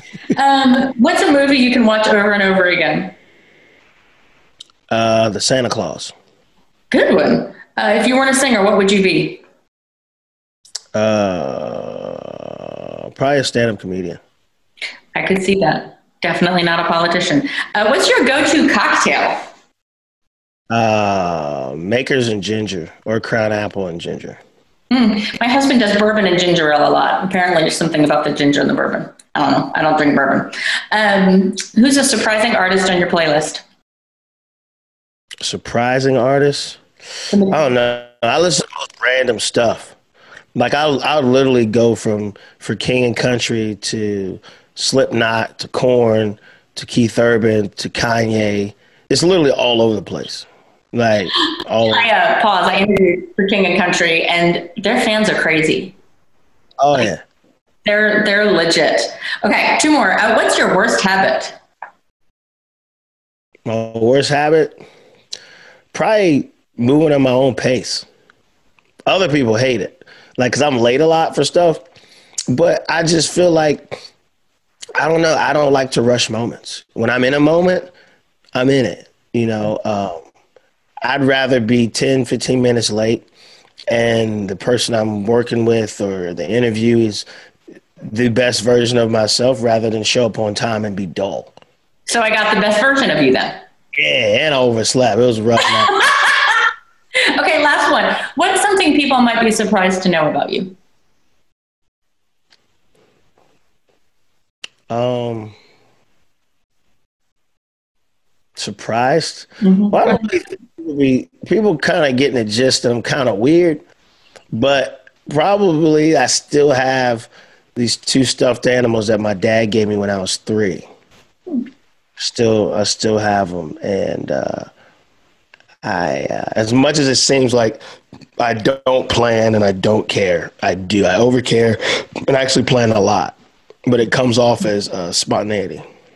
um, what's a movie you can watch over and over again? Uh, the Santa Claus. Good one. Uh, if you weren't a singer, what would you be? Uh, probably a stand-up comedian. I could see that. Definitely not a politician. Uh, what's your go-to cocktail? Uh, Makers and ginger, or Crown Apple and ginger. Hmm. My husband does bourbon and ginger ale a lot. Apparently, there's something about the ginger and the bourbon. I don't know. I don't drink bourbon. Um, who's a surprising artist on your playlist? Surprising artist? I don't know. I listen to random stuff. Like I'll I'll literally go from for King and Country to Slipknot to Korn to Keith Urban to Kanye. It's literally all over the place. Like all. I uh, pause. I interviewed for King and Country, and their fans are crazy. Oh yeah. They're they're legit. Okay, two more. Uh, what's your worst habit? My worst habit, probably moving at my own pace. Other people hate it, like because I'm late a lot for stuff. But I just feel like I don't know. I don't like to rush moments. When I'm in a moment, I'm in it. You know, um, I'd rather be 10, 15 minutes late and the person I'm working with or the interview is the best version of myself rather than show up on time and be dull. So I got the best version of you then. Yeah, and I overslept. It was rough. okay, last one. What's something people might be surprised to know about you? Um, surprised. Mm-hmm. Well, I don't think people, be, people kind of getting the gist I'm kind of weird, but probably I still have these two stuffed animals that my dad gave me when I was three. Still, I still have them, and uh, I, uh, as much as it seems like I don't plan and I don't care, I do. I overcare and I actually plan a lot, but it comes off as uh, spontaneity.